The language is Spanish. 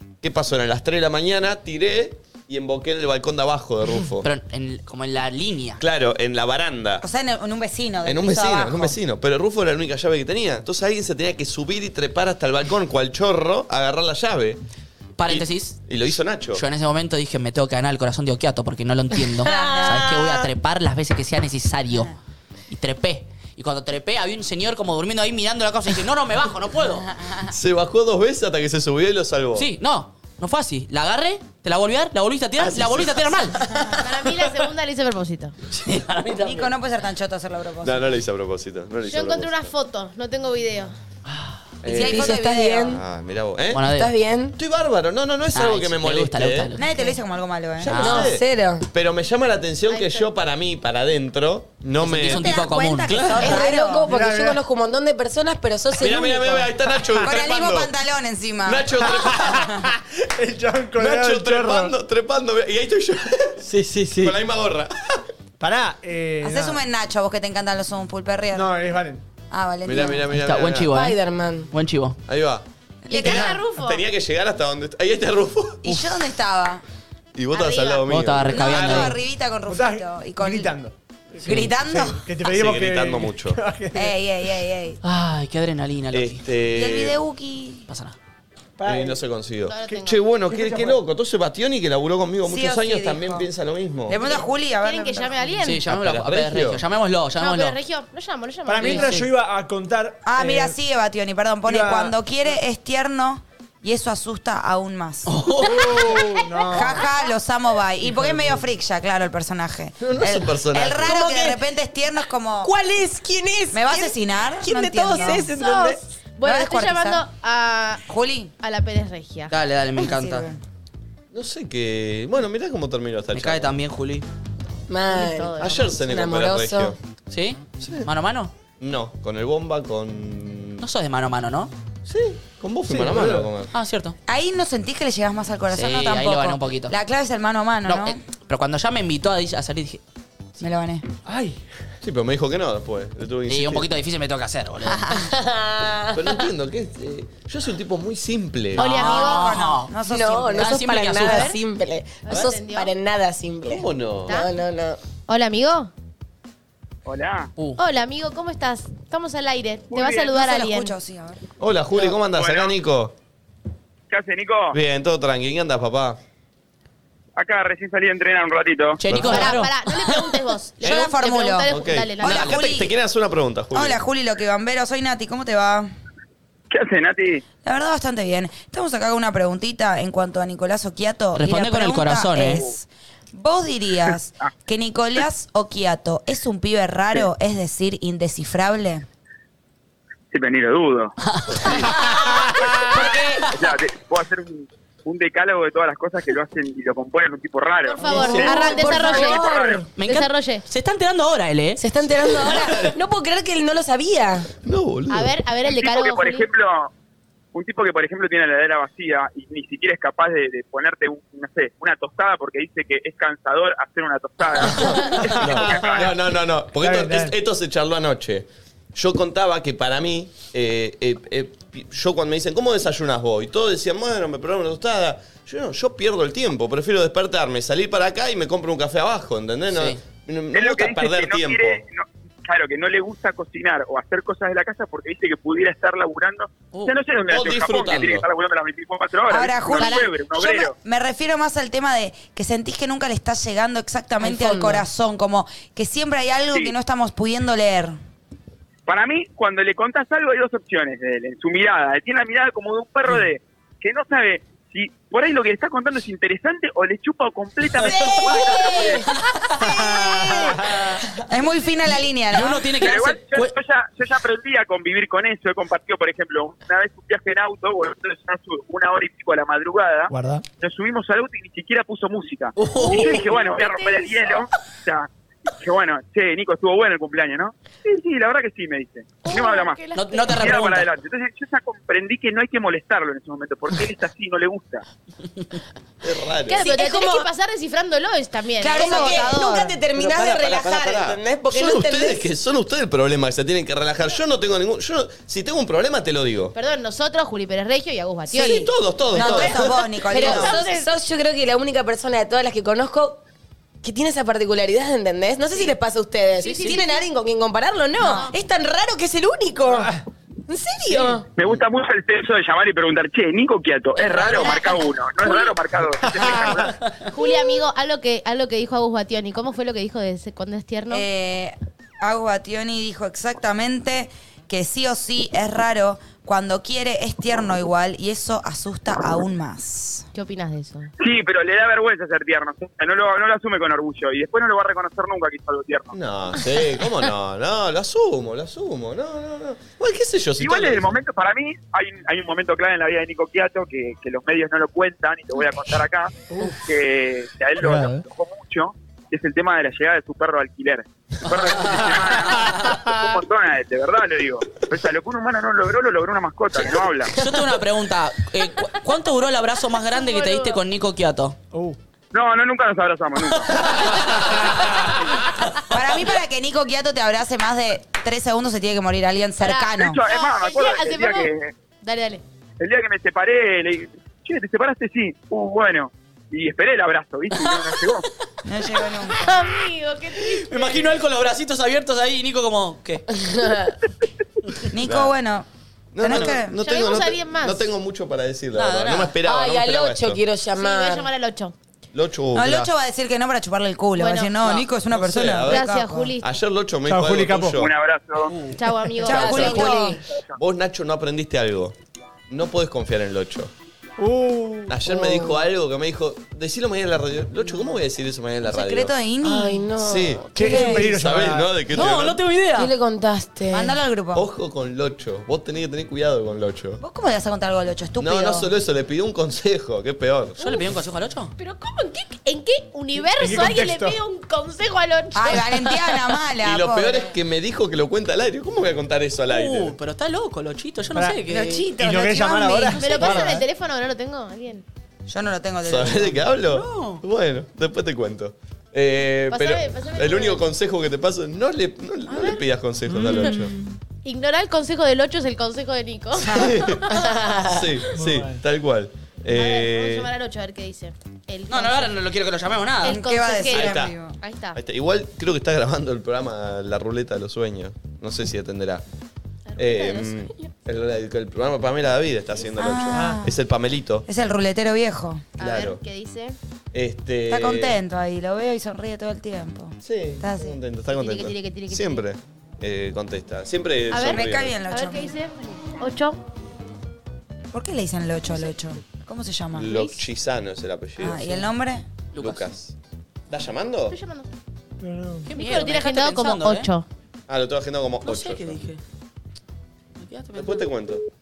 ¿Qué pasó? Eran las 3 de la mañana, tiré y emboqué en el balcón de abajo de Rufo. Pero en- como en la línea. claro, en la baranda. O sea, en, en un vecino. del En un piso vecino, abajo. en un vecino. Pero Rufo era la única llave que tenía. Entonces alguien se tenía que subir y trepar hasta el balcón, cual chorro, a agarrar la llave. Paréntesis. Y, y lo hizo Nacho. Yo en ese momento dije, me tengo que ganar el corazón de Okiato porque no lo entiendo. ¿Sabes qué? Voy a trepar las veces que sea necesario. Ah. Y trepé. Y cuando trepé, había un señor como durmiendo ahí mirando la cosa y dije, no, no, me bajo, no puedo. Se bajó dos veces hasta que se subió y lo salvó. Sí, no, no fue así. La agarré, te la volví a dar, la volviste a Ah, tirar, la volviste a tirar mal. Para mí la segunda la hice a propósito. Sí, para mí también. Nico, no puede ser tan choto hacerlo a propósito. No, no le hice a propósito. No le hice Yo a encontré propósito. una foto, no tengo video. Y si hay Eh, foto y ¿estás video, bien? Ah, mirá vos. ¿Eh? Bueno, ¿Estás de- bien? Estoy bárbaro. No, no, no es Ay, algo que sí, me le moleste. gusta, le gusta, ¿eh? le gusta. Nadie te lo dice como algo malo, ¿eh? Ya No, lo sé. cero. Pero me llama la atención que yo, para mí, para adentro, no Te me. sentís un ¿Te tipo das cuenta común. que Claro. Es sos re raro? loco porque Mirá, yo mirá. conozco un montón de personas, pero sos Mirá, el mirá, único. mirá, mirá, ahí está Nacho. Con el mismo trepando. pantalón encima. Ah, Nacho trepando. El chabón colgado Nacho del chorro. trepando, trepando. Y ahí estoy yo. Sí, sí, sí. Con la misma gorra. Pará, eh. Hacés nada. un en Nacho, vos que te encantan los un pulperrier. No, es Valen. Ah, Valentín. Mirá, mirá, mirá. Está, mirá, buen mirá. chivo, eh. Spider-Man. Buen chivo. Ahí va. Le Literal. cae a Rufo. Tenía que llegar hasta donde. Ahí está Rufo. ¿Y yo dónde estaba? Y vos estabas Arriba. al lado Vos mío. estabas No, Recabeando estaba ahí. arribita con Vos estabas Rufito. Y con... Gritando. ¿Gritando? Que te Ah, pedimos sí, que. gritando mucho. Ey, ey, ey, ey. Ay, qué adrenalina, Loki. Eh. Este. Y el videuki. Pasa nada. eh, no se consiguió. No lo Qué- tengo. che, bueno, qué, qué loco. Entonces Bastioni, que laburó conmigo Sí muchos o sí, años, dijo. también piensa lo mismo. Le pregunto a Juli a ver. ¿Quieren que me- llame a alguien? Sí, Ah, ¿A llamémoslo. a Pérez Pérez Regio? Regio, Llamémoslo, no, llamémoslo. pero Regio, no llamo, no llamo. Para Sí. mientras Sí. yo iba a contar. Ah, eh, mira, sigue Bationi, perdón. Pone iba- cuando quiere es tierno y eso asusta aún más. Uh, no. Jaja, los amo, bye. Y porque es medio freak ya, claro, el personaje. No, no es el, un personaje. El raro ¿Cómo que, que- de repente es tierno es como. ¿Cuál es? ¿Quién es? ¿Me va a ¿Quién- asesinar? ¿Quién No de todos entiendo. es? ¿entendés? Sos- ¿Me va Bueno, a estoy descuartizar? llamando a, Juli. a la Pérez Regia. Dale, dale, me encanta. sirve. No sé qué. Bueno, mirá cómo terminó esta Me charla. cae también, Juli. Mal. Ayer cené Es con un Pérez amoroso. Regio. ¿Sí? ¿Mano a mano? No, con el bomba, con. No sos de mano a mano, ¿no? Sí, con vos fuimos Sí, a la mano a boludo. comer. Ah, cierto. Ahí no sentís que le llegás más al corazón, Sí, no ahí tampoco. lo gané un poquito. La clave es el mano a mano, ¿no? No, eh, pero cuando ya me invitó a, a salir, dije, Me lo gané. Ay. Sí, pero me dijo que no después. Le tuve que y insistir. "Eh, un poquito difícil me toca hacer, boludo. Pero no entiendo, ¿qué es? Eh, yo soy un tipo muy simple. Oli, amigo. No, no, no sos No, simple. ¿eh? no Tan sos simple para que nada asusta. simple. No ver, sos ¿entendió? para nada simple. ¿Cómo no? No, no, no. Hola, amigo. Hola. Uh, Hola, amigo, ¿cómo estás? Estamos al aire. Te Muy va a bien. No saludar se lo alguien. escucho, sí, a ver. Hola, Juli, ¿cómo andás? Bueno. Acá, Nico. ¿Qué hace, Nico? Bien, todo tranqui. ¿Qué andás, papá? Acá recién salí a entrenar un ratito. che, Nico, es Pará, raro. pará, no le preguntes vos. Le Yo la pregun- le formulo. preguntale- Ok. dale, la- Nah, Hola, acá te, Juli. te quieren hacer una pregunta, Juli. Hola, Juli, lo que bambero. Soy Nati, ¿cómo te va? ¿Qué hace, Nati? La verdad, bastante bien. Estamos acá con una preguntita en cuanto a Nicolás Oquiato. y Responde la con el pregunta corazón, ¿eh? es, ¿Vos dirías que Nicolás Oquiato es un pibe raro, es decir, indescifrable? Sí, pero ni lo dudo. Porque, O sea, te- puedo hacer un, un decálogo de todas las cosas que lo hacen y lo componen un tipo raro. Por favor, Sí. arran- desarrolle. Un tipo raro. me encanta. Desarrolle. Se está enterando ahora él, ¿eh? Se está enterando ahora. No puedo creer que él no lo sabía. No, boludo. A ver, a ver el Un tipo que, decálogo. por Juli. ejemplo, un tipo que, por ejemplo, tiene la heladera vacía y ni siquiera es capaz de, de ponerte, un- no sé, una tostada porque dice que es cansador hacer una tostada. No, no, no, no. Porque Está esto, bien, está es- bien. esto se charló anoche. yo contaba que para mí, eh, eh, eh, pi- yo cuando me dicen, ¿cómo desayunas vos? Y todos decían, bueno, me preparo una tostada. Yo no, yo pierdo el tiempo, prefiero despertarme, salir para acá y me compro un café abajo, ¿entendés? No, Sí. no- no Es me lo que gusta dice perder que no tiempo. quiere- no- claro, que no le gusta cocinar o hacer cosas de la casa porque dice que pudiera estar laburando. Uh, ya no sé dónde o nació Japón, que disfrutando. tiene que estar laburando las 24 horas. Ahora, ¿viste? Juli, un obrero, un yo me, obrero. me refiero más al tema de que sentís que nunca le está llegando exactamente Al al, fondo. corazón, como que siempre hay algo Sí. que no estamos pudiendo leer. Para mí, cuando le contás algo, hay dos opciones de él, en su mirada. Él Tiene la mirada como de un perro Mm. de que no sabe si por ahí lo que le está contando es interesante o le chupa completamente. un huevo. Es muy fina la línea, Y ¿no? uno tiene que Pero igual, darse yo, cue- yo ya, yo ya aprendí a convivir con eso. He compartido, por ejemplo, una vez un viaje en auto, volviendo de San Sur, una hora y pico a la madrugada. Guarda. nos subimos al auto y ni siquiera puso música. Uh. y yo dije, bueno, voy a romper el hielo. O sea, dije, bueno, che, Nico, estuvo bueno el cumpleaños, ¿no? Sí, sí, la verdad que sí, me dice. Oh, Y no me habla más. no, no te Y era para repregunta. adelante. Entonces yo ya comprendí que no hay que molestarlo en ese momento, porque él está así, no le gusta. Es raro. Claro, pero te es tenés como- que pasar descifrándolo es también. Claro, ¿no? como que agotador. nunca te terminás Pero pará, de pará, relajar, pará, pará. ¿entendés? Porque son no ustedes entendés. que son ustedes el problema que se tienen que relajar. Yo no tengo ningún. Yo, si tengo un problema, te lo digo. Perdón, nosotros, Juli Pérez Regio y Agus Sí, Batioli. todos, todos, No, tú todos. sos vos, Nicolino. Pero sos, sos yo creo que la única persona de todas las que conozco que tiene esa particularidad, ¿entendés? No sé si les pasa a ustedes. Sí, sí, ¿Tienen sí, alguien con quien compararlo? No. Es tan raro que es el único. ¿En serio? Me gusta mucho el texto de llamar y preguntar, che, Nico Quiato, ¿es raro? Marca uno. No es raro, marca dos. Es espectacular. Juli, amigo, algo que, algo que dijo Agus Bationi. ¿Cómo fue lo que dijo de ese- cuando es tierno? Eh, Agus Bationi dijo exactamente que sí o sí es raro, cuando quiere es tierno igual y eso asusta aún más. ¿Qué opinas de eso? Sí, pero le da vergüenza ser tierno. O sea, no, lo, no lo asume con orgullo y después no lo va a reconocer nunca que hizo algo tierno. No, sí, ¿cómo no? No, lo asumo, lo asumo. No, no, no. Igual, qué sé yo. Si Igual todo- en el momento, para mí, hay, hay un momento clave en la vida de Nico Quiato que, que los medios no lo cuentan y te voy a contar acá, que a él lo Claro, lo eh. tocó mucho, que es el tema de la llegada de su perro de alquiler. Su perro de fin de semana, un montón a él, de verdad lo digo. O sea, lo que un humano no logró, lo logró una mascota que no habla. Yo tengo una pregunta. Eh, ¿cu- ¿Cuánto duró el abrazo más grande que te diste con Nico Quiato? Uh. No, no, nunca nos abrazamos, nunca. Para mí, para que Nico Quiato te abrace más de tres segundos, se tiene que morir alguien De cercano. hecho, es más, me Ah, el acuerdo día- el hace día poco- que... Dale, dale. El día que me separé, le dije, che, ¿te separaste? Sí. Uh, bueno. Y esperé el abrazo, ¿viste? Y no, no llegó. No llegó nunca. Amigo, qué triste. Me imagino a él con los bracitos abiertos ahí y Nico como, ¿qué? Nico, Claro. bueno, No, no, tenés no, que... no tengo, no, Llamemos a te- alguien más. no tengo mucho para decir, la Nada, verdad. No me nada. esperaba. no Ay, me al esperaba 8 esto. quiero Sí, voy a llamar. llamar al 8. Locho, No, mirá. Locho va a decir que no para chuparle el culo. va a Bueno, decir, no, no. Nico es una No sé, persona. a ver. Gracias, Capo. Juli. Ayer Locho me Chao, dijo algo Juli Capo. tuyo. Un abrazo. Chao, amigo. Chao, Juli. Gracias. Julito. Vos, Nacho, no aprendiste algo. No podés confiar en Locho. Uh. Ayer me dijo algo que me dijo, decilo mañana en la radio. Locho, ¿cómo voy a decir eso mañana en la radio? Secreto de Ini. Ay, no. Sí. Che, es un peligro ¿Sabés, llamar. no? ¿De qué te No, hablo? no tengo idea. ¿Qué le contaste? Mándalo al grupo. Ojo con Locho. Vos tenés que tener cuidado con Locho. ¿Vos cómo le vas a contar algo al ocho? Estúpido. No, no solo eso, le pidió un consejo, que es peor. ¿Yo le pedí un consejo al 8? Pero ¿cómo? ¿En qué, en qué universo ¿En qué alguien le contexto? pide un consejo al 8? Ay, Valentiana, mala. Y lo pobre. peor es que me dijo que lo cuenta al aire. ¿Cómo voy a contar eso al aire? Uh, pero está loco, Lochito. Yo no Pará. sé qué. Lochito, ¿Y lo lo querés llamar chivame. ahora? ¿Me lo pasan Bárbara, el ¿eh? teléfono o no lo tengo? ¿Alguien? Yo no lo tengo. de- ¿Sabés de qué hablo? No. Bueno, después te cuento. Eh, Pasame, pero pasame el tu- único consejo que te paso, no le, no, no le pidas Mm. consejos al Locho. Ignorar el consejo del 8 es el consejo de Nico. A sí, sí, tal cual. ver, vamos a Eh, llamar al 8 a ver qué dice. El No, no, ahora no lo quiero que lo llamemos nada. El ¿Qué va a Ahí decir consejero. está. en vivo? Ahí está. ahí está. Igual creo que está grabando el programa La Ruleta de los Sueños. No sé si atenderá. Eh, el, el- el programa Pamela David está haciendo el 8. Ah. Es el Pamelito. Es el ruletero viejo. A Claro. ver qué dice. Este, Está contento ahí, lo veo y sonríe todo el tiempo. Sí, está, así. contento, está Tiri, que contento. tiri, que tiri, que Siempre eh, contesta. Siempre A ver, sonríe. Me cae bien A el ver ocho. qué dice. 8. ¿Por qué le dicen Locho al ocho? ¿Cómo se llama? Lochizano es el apellido. Ah, sí. ¿Y el nombre? Lucas. ¿estás llamando? Estoy llamando. Qué Nico miedo, me lo tiene dejaste agendado como pensando, ¿eh? 8. Ah, lo tengo agendado como 8. No sé qué dije. Me quedaste Después te pensando. cuento.